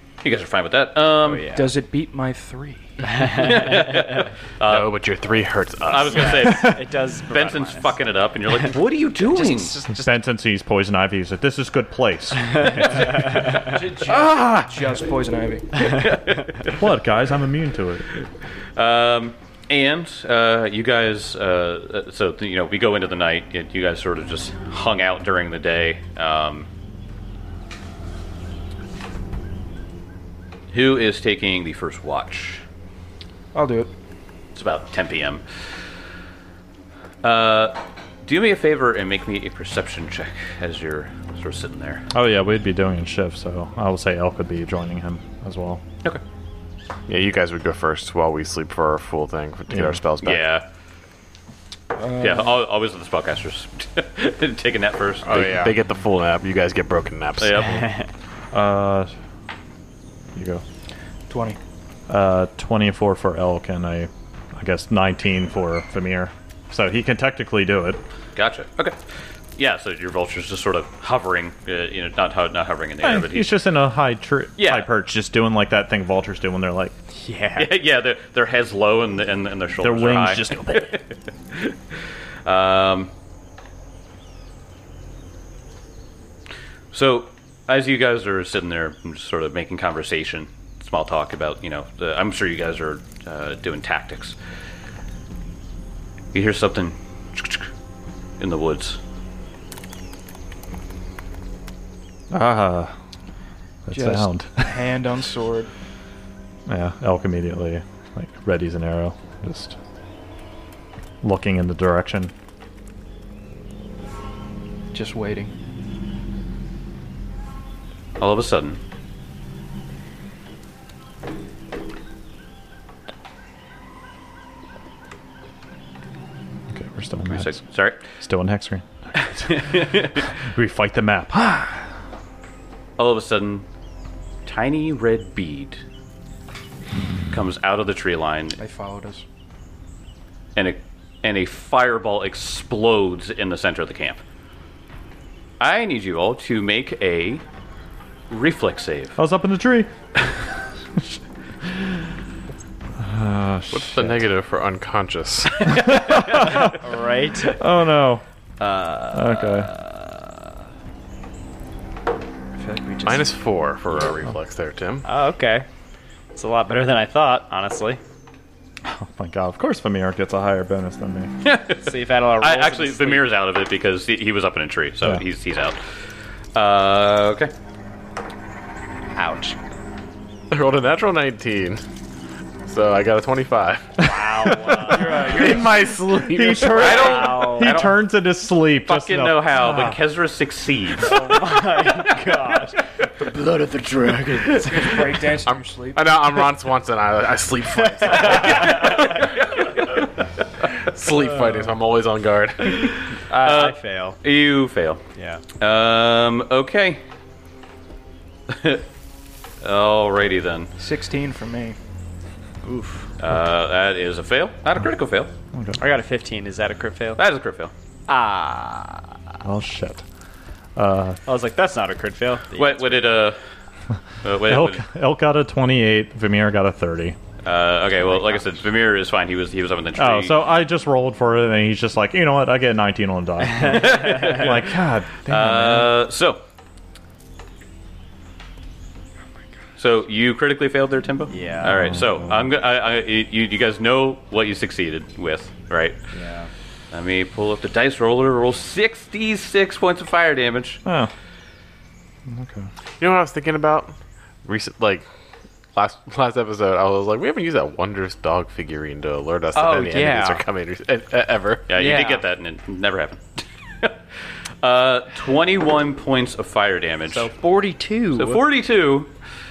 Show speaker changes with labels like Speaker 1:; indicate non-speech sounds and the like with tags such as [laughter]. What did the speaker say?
Speaker 1: you guys are fine with that. Um,
Speaker 2: Oh, yeah.
Speaker 3: Does it beat my three?
Speaker 4: no, but your three hurts us.
Speaker 1: I was gonna
Speaker 2: [laughs]
Speaker 1: say
Speaker 2: It does.
Speaker 1: Benson's fucking it up, and you're
Speaker 2: [laughs]
Speaker 1: like, "What are you doing?"
Speaker 5: Benson sees poison ivy. He's like, "This is good place."
Speaker 3: just, just poison ivy.
Speaker 5: [laughs] what, guys? I'm immune to it.
Speaker 1: Um, and uh, you guys, uh, uh, so you know, we go into the night. Yet you guys sort of just hung out during the day. Um, who is taking the first watch?
Speaker 3: I'll do it.
Speaker 1: It's about 10 p.m. Uh, do me a favor and make me a perception check as you're sort of sitting there.
Speaker 5: Oh yeah, we'd be doing a shift, so I would say El could be joining him as well.
Speaker 1: Okay.
Speaker 4: yeah, you guys would go first while we sleep for our full thing for, to get our spells back.
Speaker 1: Yeah. yeah, al- always with the spellcasters. [laughs] Taking that first.
Speaker 4: They, they get the full nap. You guys get broken naps.
Speaker 5: [laughs]
Speaker 1: Yep.
Speaker 5: Uh, you go.
Speaker 3: 20.
Speaker 5: Uh, 24 for Elk and a, I guess 19 for Vamir. So he can technically do it.
Speaker 1: Gotcha. Okay. Yeah, so your vulture's just sort of hovering, uh, you know, not ho- not hovering in the air, but
Speaker 5: he's
Speaker 1: he's
Speaker 5: just in a high, tr-
Speaker 1: Yeah.
Speaker 5: high perch, just doing like that thing vultures do when they're like
Speaker 1: [laughs]
Speaker 6: Yeah.
Speaker 1: yeah, their their head's low and the, and, and their
Speaker 5: their
Speaker 1: shoulders are high.
Speaker 5: wings [laughs] just.
Speaker 1: So, as you guys are sitting there, and just sort of making conversation, small talk about, you know, the, I'm sure you guys are uh, doing tactics. You hear something in the woods.
Speaker 5: ah, that
Speaker 3: Just
Speaker 5: sound.
Speaker 3: hand on sword.
Speaker 5: Yeah, elk immediately like readies an arrow, just looking in the direction.
Speaker 3: Just waiting.
Speaker 1: All of a sudden,
Speaker 5: Okay, we're still in
Speaker 1: so-
Speaker 5: hex.
Speaker 1: sorry.
Speaker 5: Still in hex screen. we fight the map. Ah!
Speaker 1: All of a sudden, tiny red bead comes out of the tree line,
Speaker 3: They followed us.
Speaker 1: and a and a fireball explodes in the center of the camp. I need you all to make a reflex save.
Speaker 5: I was up in the tree.
Speaker 4: What's the negative for [laughs] unconscious?
Speaker 2: Right.
Speaker 5: Oh no. okay.
Speaker 3: I feel like we just.
Speaker 4: Minus four for [laughs] our reflex there, Tim.
Speaker 2: Oh, okay. It's a lot better than I thought, honestly.
Speaker 5: Oh my god. Of course, Vamir gets a higher bonus than me.
Speaker 2: See if Adela rolls.
Speaker 1: I,
Speaker 2: in
Speaker 1: actually,
Speaker 2: his
Speaker 1: the
Speaker 2: sleep.
Speaker 1: mirror's out of it because he, he was up in a tree, so
Speaker 5: Yeah.
Speaker 1: he's he's out. Uh, okay.
Speaker 2: Ouch.
Speaker 4: I rolled a natural 19, so I got a 25. In my sleep.
Speaker 5: He, turns.
Speaker 2: Wow.
Speaker 5: he turns in his sleep. just
Speaker 1: Fucking
Speaker 5: enough-
Speaker 1: know how, but Kesra succeeds.
Speaker 3: break dance in your sleep.
Speaker 4: I know, I'm Ron Swanson. I, I sleep fight. [laughs] sleep fighting, so I'm always on guard.
Speaker 1: Uh,
Speaker 2: I fail.
Speaker 1: [laughs] you fail.
Speaker 2: Yeah.
Speaker 1: Um, okay. [laughs] Alrighty then.
Speaker 3: 16 for me.
Speaker 1: Uh, that is a fail. Not a critical fail.
Speaker 2: I got a 15. Is that a crit fail?
Speaker 1: That is a crit fail.
Speaker 5: Oh shit!
Speaker 2: I was like, that's not a crit fail.
Speaker 1: What, what did uh? uh, what-
Speaker 5: Elk,
Speaker 1: what-
Speaker 5: Elk got a twenty-eight. Vimir got a thirty.
Speaker 1: uh, okay, well, like I said, Vimir is fine. He was he was up in the tree.
Speaker 5: Oh, so I just rolled for it, and he's just like, you know what? I get a nineteen on die.
Speaker 1: [laughs]
Speaker 5: like, God, damn, man.
Speaker 2: Oh,
Speaker 1: Uh, so. So you critically failed there, Timbo.
Speaker 2: Yeah.
Speaker 1: All right. So I'm gonna. I, I, you, you guys know what you succeeded with, right?
Speaker 2: Yeah.
Speaker 1: Let me pull up the dice roller. Roll sixty-six points of fire damage.
Speaker 5: Oh. Okay.
Speaker 4: You know what I was thinking about? Recent, like last [laughs] last episode, I was like, we haven't used that wondrous dog figurine to alert us
Speaker 2: Oh,
Speaker 4: that any
Speaker 2: yeah.
Speaker 4: enemies are coming or- e- e- ever.
Speaker 1: Yeah, you
Speaker 2: Yeah.
Speaker 1: did get that, and it never happened. [laughs] uh, twenty-one points of fire damage.
Speaker 2: So 42.
Speaker 1: So forty-two.